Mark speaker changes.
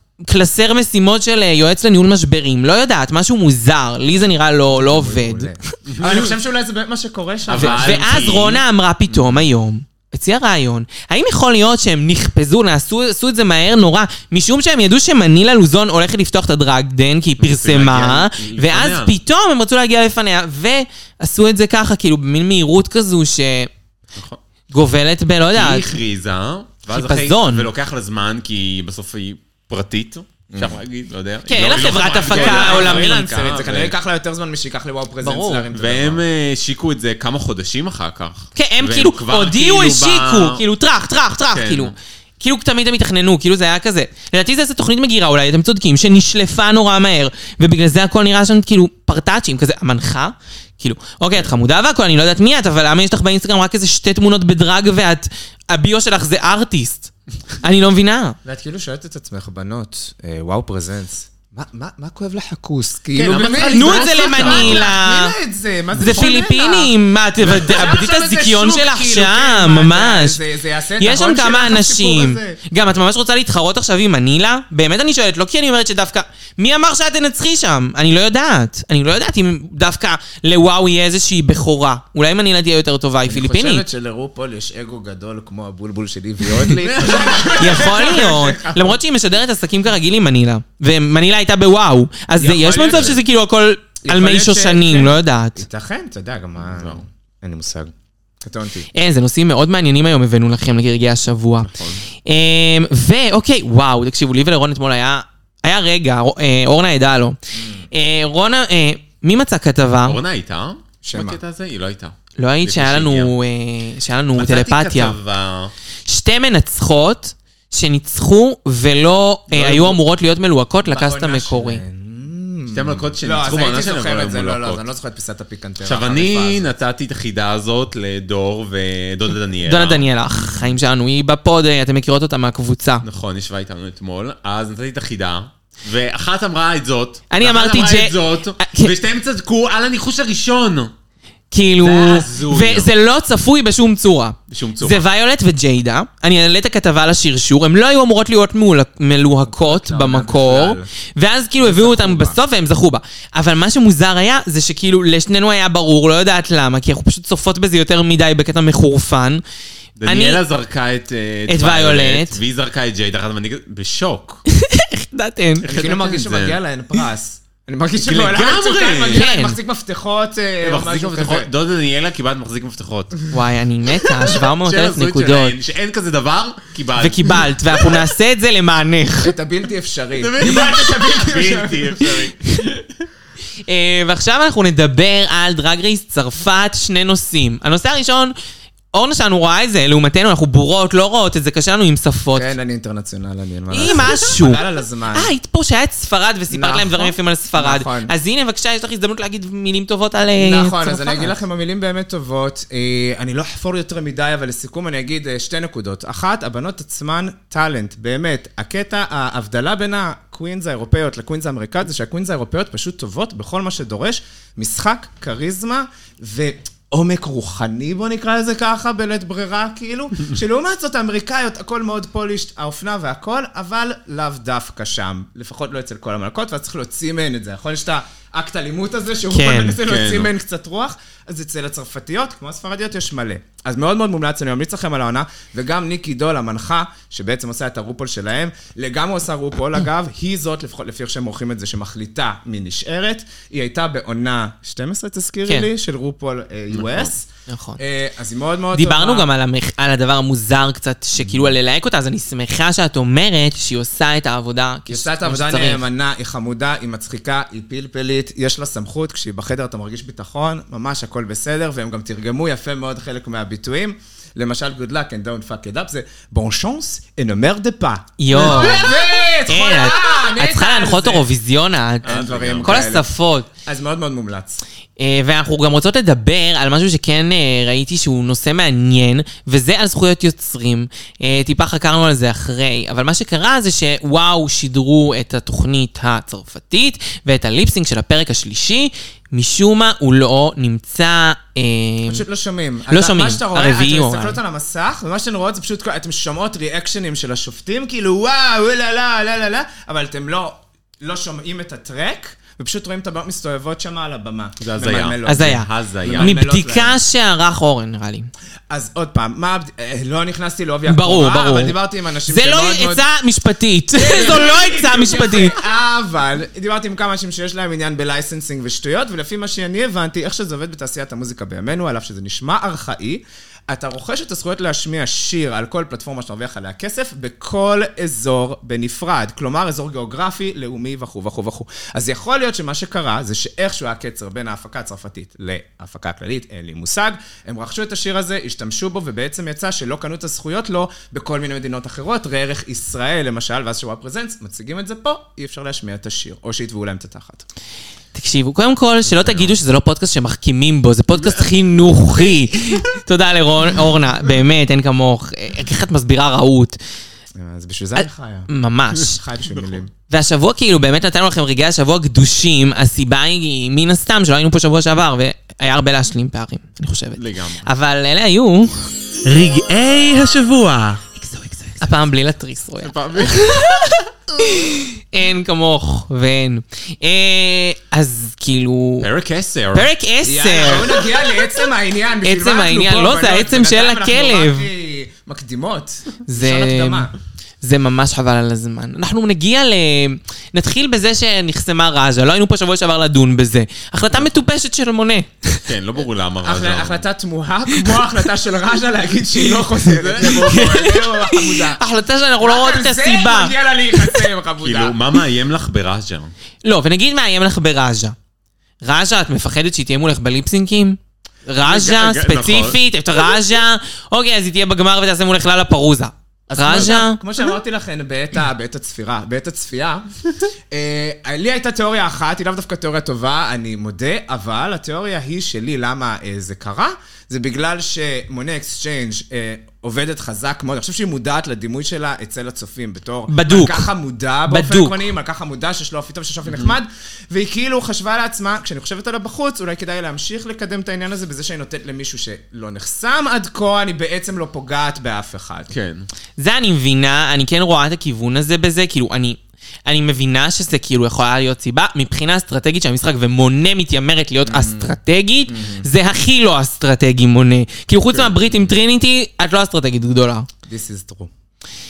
Speaker 1: קלסר משימות של אה, יועץ לניהול משברים, לא יודעת, משהו מוזר, לי זה נראה לא, לא עובד.
Speaker 2: מעולה. אבל אני חושב שאולי זה באמת מה שקורה שם.
Speaker 3: אבל-
Speaker 1: ואז
Speaker 3: כי-
Speaker 1: רונה אמרה פתאום היום, הציעה רעיון, האם יכול להיות שהם נכפזו, נעשו עשו את זה מהר נורא, משום שהם ידעו שמנילה לוזון הולכת לפתוח את הדרגדן, כי היא
Speaker 3: רוצים
Speaker 1: פרסמה,
Speaker 3: להגיע לפניה.
Speaker 1: ואז פתאום הם רצו להגיע לפניה, ועשו את זה ככה, כאילו במין מהירות כזו
Speaker 3: נכון.
Speaker 1: שגובלת בלא
Speaker 3: היא
Speaker 1: יודעת.
Speaker 3: הכריזה, ואז
Speaker 1: אה, חיפזון.
Speaker 3: אחרי... ולוקח לה זמן, כי בסוף היא פרטית, אפשר להגיד, לא יודע.
Speaker 1: כן,
Speaker 3: היא
Speaker 1: אין
Speaker 3: לא-
Speaker 1: לה
Speaker 3: היא לא
Speaker 1: חברת
Speaker 3: חברה-
Speaker 1: הפקה
Speaker 3: כן, היא לא
Speaker 1: עולמית.
Speaker 3: חברת הפקה,
Speaker 2: פרילנסרית, זה
Speaker 3: ו-
Speaker 2: כנראה ייקח לה יותר זמן משיקח לוואו פרזנט
Speaker 1: ברור.
Speaker 2: להרים את הדבר.
Speaker 3: והם אה, השיקו את זה כמה חודשים אחר כך.
Speaker 1: כן, הם
Speaker 3: והם
Speaker 1: כאילו
Speaker 3: כבר
Speaker 1: הודיעו,
Speaker 3: כאילו
Speaker 1: השיקו,
Speaker 3: ב-
Speaker 1: כאילו טראח, טראח, טראח,
Speaker 3: כן.
Speaker 1: כאילו. כאילו תמיד הם התכננו, כאילו זה היה כזה. לדעתי זה איזה תוכנית מגירה אולי, אתם צודקים, שנשלפה נורא מהר, ובגלל זה הכל נראה שם כאילו פרטאצ'ים, כזה, המנחה? כאילו, אוקיי, את חמודה והכל, אני לא יודעת מי את, אבל למה יש לך באינסטגרם רק איזה שתי תמונות בדרג ואת, הביו שלך זה ארטיסט. אני לא מבינה.
Speaker 2: ואת כאילו שואלת את עצמך, בנות, אה, וואו פרזנטס, מה- מה מה כואב לך הכוס?
Speaker 3: למה
Speaker 2: כאילו,
Speaker 3: את
Speaker 2: באמת,
Speaker 3: כן, צריכה
Speaker 1: תנו
Speaker 3: זה
Speaker 1: את זה
Speaker 3: לא
Speaker 1: למנילה.
Speaker 2: תני לה את זה, מה זה
Speaker 1: זה
Speaker 2: חונה לה?
Speaker 1: פיליפינים, מה, תאבדי את
Speaker 2: שם איזה
Speaker 1: הזיקיון
Speaker 2: שוק,
Speaker 1: שלך
Speaker 2: כאילו,
Speaker 1: שם,
Speaker 2: כן, מה,
Speaker 1: ממש.
Speaker 2: זה- זה יעשה את
Speaker 1: יש שם
Speaker 2: ההון
Speaker 1: כמה
Speaker 2: נכון שלך, הסיפור
Speaker 1: אנשים.
Speaker 2: הזה.
Speaker 1: גם את ממש רוצה להתחרות עכשיו עם מנילה? באמת אני שואלת, לא כי אני אומרת שדווקא... מי אמר שאת תנצחי שם? אני לא יודעת. אני לא יודעת אם דווקא לוואו יהיה איזושהי בכורה. אולי מנילה תהיה יותר טובה, היא
Speaker 2: אני
Speaker 1: פיליפינית.
Speaker 2: חושבת שלרופול יש אגו גדול כמו הבולבול שלי ויודלי.
Speaker 1: יכול להיות. למרות שהיא משדרת עסקים כרגיל עם מנילה. ומנילה הייתה בוואו. אז
Speaker 2: יכול
Speaker 1: יש
Speaker 2: להיות
Speaker 1: מצב
Speaker 2: ש-
Speaker 1: שזה כאילו הכל על
Speaker 2: יכול
Speaker 1: מי
Speaker 2: להיות ש-
Speaker 1: שושנים,
Speaker 2: כן.
Speaker 1: לא יודעת.
Speaker 2: ייתכן, אתה יודע, גם מה...
Speaker 3: לא.
Speaker 2: אין לי מושג. קטונתי.
Speaker 1: אין, אה, זה נושאים מאוד מעניינים היום הבאנו לכם לרגעי השבוע.
Speaker 3: נכון.
Speaker 1: אמ, ואוקיי, וואו, תקשיבו, לי ולרון אתמול היה, היה רגע, ר- אה, אורנה עדה לו. אה, רונה, אה, מי מצא כתבה?
Speaker 3: Mm. אורנה הייתה?
Speaker 2: שמה?
Speaker 3: בקטע הזה? היא לא הייתה.
Speaker 1: לא היית
Speaker 3: לפני
Speaker 1: שהיה
Speaker 3: שהגיעה.
Speaker 1: לנו, אה, שהיה לנו
Speaker 3: מצאתי
Speaker 1: טלפתיה.
Speaker 3: כתבה-
Speaker 1: שתי מנצחות שניצחו ולא
Speaker 3: לא
Speaker 1: אה, היו אמורות להיות מלוהקות לקאסט
Speaker 2: בעונה
Speaker 1: המקורי.
Speaker 3: שתי מלכות
Speaker 2: לא, אז
Speaker 3: שניצחו
Speaker 2: הייתי
Speaker 3: בעונה שלהם, אבל
Speaker 2: זוכר את זה,
Speaker 3: הן
Speaker 2: לא, לא, אז
Speaker 3: מולכות.
Speaker 2: אני לא זוכר את פיסת הפיקנטרה.
Speaker 3: עכשיו, אני נתתי את החידה הזאת לדור ודודה דניאלה.
Speaker 1: דונה דניאלה, החיים שלנו, היא בפוד, אה, אתם מכירות אותה מהקבוצה.
Speaker 3: נכון, ישבה איתנו אתמול, אז נתתי את החידה, ואחת אמרה את זאת,
Speaker 1: אני
Speaker 3: ואחת
Speaker 1: אמרתי
Speaker 3: אמרה
Speaker 1: ג'יי-
Speaker 3: את זאת,
Speaker 1: אה, כן.
Speaker 3: ושתיהם צדקו על הניחוש הראשון.
Speaker 1: כאילו,
Speaker 3: זה היה הזוי.
Speaker 1: וזה לא צפוי בשום צורה.
Speaker 3: בשום צורה.
Speaker 1: זה ויולט וג'יידה, אני אעלה את הכתבה לשרשור, הן לא היו אמורות להיות מעול- מלוהקות במקור,
Speaker 2: בכלל.
Speaker 1: ואז כאילו הביאו אותם בסוף והם זכו בה. אבל מה שמוזר היה, זה שכאילו לשנינו היה ברור, לא יודעת למה, כי אנחנו פשוט צופות בזה יותר מדי בקטע מחורפן.
Speaker 3: דניאלה זרקה את... אה,
Speaker 1: את ויולט. כן,
Speaker 3: והיא זרקה את ג'ייד, אחת המנהיגת, בשוק.
Speaker 1: ידעתם.
Speaker 3: איך
Speaker 2: אני כאילו
Speaker 3: ידעתם
Speaker 2: מרגיש
Speaker 3: את זה?
Speaker 2: שמגיע להן פרס. כאילו, אני מרגיש
Speaker 3: לגמרי.
Speaker 2: שבעולם מצוקה, מגיע
Speaker 1: כן.
Speaker 2: להן מחזיק מפתחות, אה, או
Speaker 3: כן, מחזיק
Speaker 2: משהו
Speaker 3: מפתחות,
Speaker 2: כזה.
Speaker 3: דודה דניאלה קיבלת מחזיק מפתחות.
Speaker 1: וואי, אני מתה,
Speaker 3: של
Speaker 1: 700,000
Speaker 3: הזוג
Speaker 1: נקודות.
Speaker 3: שלהן, שאין כזה דבר, קיבלת.
Speaker 1: וקיבלת, ואנחנו נעשה את זה למענך.
Speaker 2: את הבלתי אפשרי.
Speaker 3: קיבלת בלתי אפשרי.
Speaker 1: אה, ועכשיו אנחנו נדבר על דרג רייס צרפת, שני נושאים. הנושא הראשון, אורנה שלנו רואה את זה, לעומתנו אנחנו בורות, לא רואות את זה, קשה לנו עם שפות.
Speaker 2: כן, אני אינטרנציונל, אני אין מה
Speaker 1: היא
Speaker 2: לעשות.
Speaker 1: משהו.
Speaker 2: חבל על הזמן.
Speaker 1: אה, היית פה שהיה את ספרד וסיפרת להם
Speaker 2: נכון.
Speaker 1: דברים יפים על ספרד.
Speaker 2: נכון.
Speaker 1: אז הנה, בבקשה, יש לך הזדמנות להגיד מילים טובות על אה, צרפת.
Speaker 2: נכון, אז אני אגיד לכם המילים באמת טובות. אה, אני לא אחפור יותר מדי, אבל לסיכום אני אגיד אה, שתי נקודות. אחת, הבנות עצמן טאלנט, באמת. הקטע, ההבדלה בין הקווינז האירופאיות לקווינז האמריקאיות זה שהקווינז האירופאיות פשוט טובות בכל מה שדורש. משחק, כריזמה ועומק רוחני, בוא נקרא לזה ככה, בלית ברירה, כאילו. שלעומת זאת, האמריקאיות, הכל מאוד פולישט, האופנה והכל, אבל לאו דווקא שם. לפחות לא אצל כל המלכות, ואז צריך להוציא מהן את זה. נכון? יש את האקט אלימות הזה, שהוא
Speaker 1: כן,
Speaker 2: כן, מנסה
Speaker 3: כן.
Speaker 2: להוציא מהן קצת רוח, אז אצל הצרפתיות, כמו הספרדיות, יש מלא. אז מאוד מאוד מומלץ, אני ממליץ לכם על העונה, וגם ניקי דול, המנחה, שבעצם עושה את הרופול שלהם, לגמרי עושה רופול, אגב, היא זאת, לפחות לפי איך שהם עורכים את זה, שמחליטה מי נשארת. היא הייתה בעונה 12, תזכירי
Speaker 1: כן.
Speaker 2: לי, של רופול אה, US.
Speaker 1: נכון.
Speaker 2: אה, אז היא מאוד מאוד
Speaker 1: דיברנו
Speaker 2: טובה.
Speaker 1: גם על, המח... על הדבר המוזר קצת,
Speaker 2: Mm.
Speaker 1: שכאילו על ללהק אותה, אז אני שמחה שאת אומרת שהיא עושה את העבודה
Speaker 2: היא
Speaker 1: כש-
Speaker 2: עושה את
Speaker 1: כמו
Speaker 2: העבודה
Speaker 1: שצריך.
Speaker 2: נאמנה, היא חמודה, היא מצחיקה, היא פלפלית, יש לה סמכות, כשהיא בחדר אתה מרגיש ביטחון, ממש הכל בסדר, והם גם תרגמו יפה מאוד חלק מהביטויים. למשל, good luck and don't fuck it up זה בון שונס and a mer de pas.
Speaker 1: יואו.
Speaker 2: באמת,
Speaker 1: אה,
Speaker 2: חולה,
Speaker 1: את- את
Speaker 2: מתה
Speaker 1: צריכה
Speaker 2: על
Speaker 1: להנחות
Speaker 2: זה.
Speaker 1: אירוויזיון, את.
Speaker 2: אה, דברים
Speaker 1: כל
Speaker 2: כאלה.
Speaker 1: השפות.
Speaker 2: אז מאוד מאוד מומלץ.
Speaker 1: אה, ואנחנו גם רוצות לדבר על משהו שכן אה, ראיתי שהוא נושא מעניין, וזה על זכויות יוצרים. אה, טיפה חקרנו על זה אחרי, אבל מה שקרה זה שוואו שידרו את התוכנית הצרפתית ואת הליפסינג של הפרק השלישי. משום מה הוא לא נמצא... אה,
Speaker 2: פשוט לא שומעים.
Speaker 1: לא
Speaker 2: אתה-
Speaker 1: שומעים.
Speaker 2: מה שאתה רואה,
Speaker 1: הרביעי
Speaker 2: אתן
Speaker 1: יורד.
Speaker 2: מסתכלות על המסך, ומה שאתן רואות זה פשוט, כל- אתן שומעות ריאקשנים של השופטים, כאילו וואו, אה, לא, לא, לא, לא, לא, אבל אתם לא לא שומעים את הטרק, ופשוט רואים את הבנות מסתובבות שם על הבמה.
Speaker 3: זה הזיה.
Speaker 2: ממלמלות.
Speaker 1: הזיה.
Speaker 3: הזיה.
Speaker 1: מבדיקה שערך אורן, נראה לי.
Speaker 2: אז עוד פעם, מה, הבד- אה, לא נכנסתי לעובי הקורה,
Speaker 1: ברור, ברור.
Speaker 2: אבל דיברתי עם אנשים
Speaker 1: זה לא
Speaker 2: שמאוד מאוד...
Speaker 1: עצה משפטית. זו לא עצה משפטית.
Speaker 2: אבל דיברתי עם כמה אנשים שיש להם עניין בלייסנסינג ושטויות, ולפי מה שאני הבנתי, איך שזה עובד בתעשיית המוזיקה בימינו, על אף שזה נשמע ארכאי, אתה רוכש את הזכויות להשמיע שיר על כל פלטפורמה שתרוויח עליה כסף, בכל אזור בנפרד. כלומר, אזור גיאוגרפי, לאומי וכו' וכו' וכו'. אז יכול להיות שמה שקרה, זה שאיכשהו היה קצר בין ההפקה הצרפתית להפקה הכללית, אין לי מושג. הם רכשו את השיר הזה, השתמשו בו, ובעצם יצא שלא קנו את הזכויות לו בכל מיני מדינות אחרות, ראה ערך ישראל למשל, ואז שוואפ פרזנס, מציגים את זה פה, אי אפשר להשמיע את השיר, או שיתבעו להם את התחת.
Speaker 1: תקשיבו, קודם כל, שלא תגידו שזה לא פודקאסט שמחכימים בו, זה פודקאסט חינוכי. תודה לאורנה, באמת, אין כמוך. אה, איך את מסבירה רהוט.
Speaker 2: אז בשביל זה אני חיה.
Speaker 1: ממש.
Speaker 2: חי בשביל מילים.
Speaker 1: והשבוע כאילו באמת נתנו לכם רגעי השבוע קדושים, הסיבה היא מן הסתם שלא היינו פה שבוע שעבר, והיה הרבה להשלים פערים, אני חושבת.
Speaker 3: לגמרי.
Speaker 1: אבל אלה היו,
Speaker 4: רגעי השבוע.
Speaker 1: הפעם בלי להתריס, רואה. אין כמוך ואין. אה, אז כאילו...
Speaker 3: פרק 10.
Speaker 1: פרק 10!
Speaker 2: בואו נגיע לעצם העניין, בשביל
Speaker 1: עצם
Speaker 2: מה אנחנו
Speaker 1: העניין,
Speaker 2: פה,
Speaker 1: לא, זה
Speaker 2: בנות?
Speaker 1: העצם של
Speaker 2: בינתיים אנחנו
Speaker 1: הכלב.
Speaker 2: רק, אה, מקדימות.
Speaker 1: זה-
Speaker 2: לשון הקדמה.
Speaker 1: זה ממש חבל על הזמן. אנחנו נגיע ל... נתחיל בזה שנחסמה ראז'ה, לא היינו פה שבוע שעבר לדון בזה. החלטה מטופשת של מונה.
Speaker 3: כן, לא ברור למה
Speaker 2: החל-
Speaker 3: רג'ה.
Speaker 2: החלטה תמוהה, כמו ההחלטה של רג'ה להגיד שהיא לא חוזרת. זהו, חמודה.
Speaker 1: החלטה שאנחנו לא רואות את
Speaker 2: זה
Speaker 1: הסיבה.
Speaker 2: מגיע לה להיחסם, חמודה.
Speaker 3: כאילו, מה מאיים לך בראז'ה?
Speaker 1: לא, ונגיד מאיים לך בראז'ה. ראז'ה, את מפחדת שהיא תהיה מולך בליפסינקים? ראז'ה,
Speaker 3: רגע,
Speaker 2: נכון.
Speaker 3: רגע,
Speaker 1: ספציפית, את ראז'ה, אוקיי, אז היא תהיה בגמר ותעשה מולך ללה פרוזה. ראז'ה,
Speaker 2: כמו שאמרתי לכן בעת ה- בעת הצפירה, בעת הצפייה, אה, לי הייתה תיאוריה אחת, היא לאו דווקא תיאוריה טובה, אני מודה, אבל התיאוריה היא שלי למה אה, זה קרה, זה בגלל שמונה אקסצ'יינג' אה, עובדת חזק מאוד, אני חושב שהיא מודעת לדימוי שלה אצל הצופים בתור...
Speaker 1: בדוק.
Speaker 2: מלכה חמודה באופן
Speaker 1: בדוק.
Speaker 2: עקרוני, מלכה חמודה שיש לו אופי טוב, שיש לו אופי נחמד, והיא כאילו חשבה לעצמה, כשאני חושבת עליו בחוץ, אולי כדאי להמשיך לקדם את העניין הזה בזה שאני נותנת למישהו שלא נחסם עד כה, אני בעצם לא פוגעת באף אחד.
Speaker 3: כן.
Speaker 1: זה אני מבינה, אני כן רואה את הכיוון הזה בזה, כאילו, אני... אני מבינה שזה כאילו יכולה להיות סיבה מבחינה אסטרטגית של המשחק, ומונה מתיימרת
Speaker 2: Mm-hmm.
Speaker 1: להיות אסטרטגית, זה הכי לא אסטרטגי מונה. כאילו
Speaker 2: כן.
Speaker 1: חוץ מהברית עם טריניטי, את לא אסטרטגית גדולה.
Speaker 2: This is true.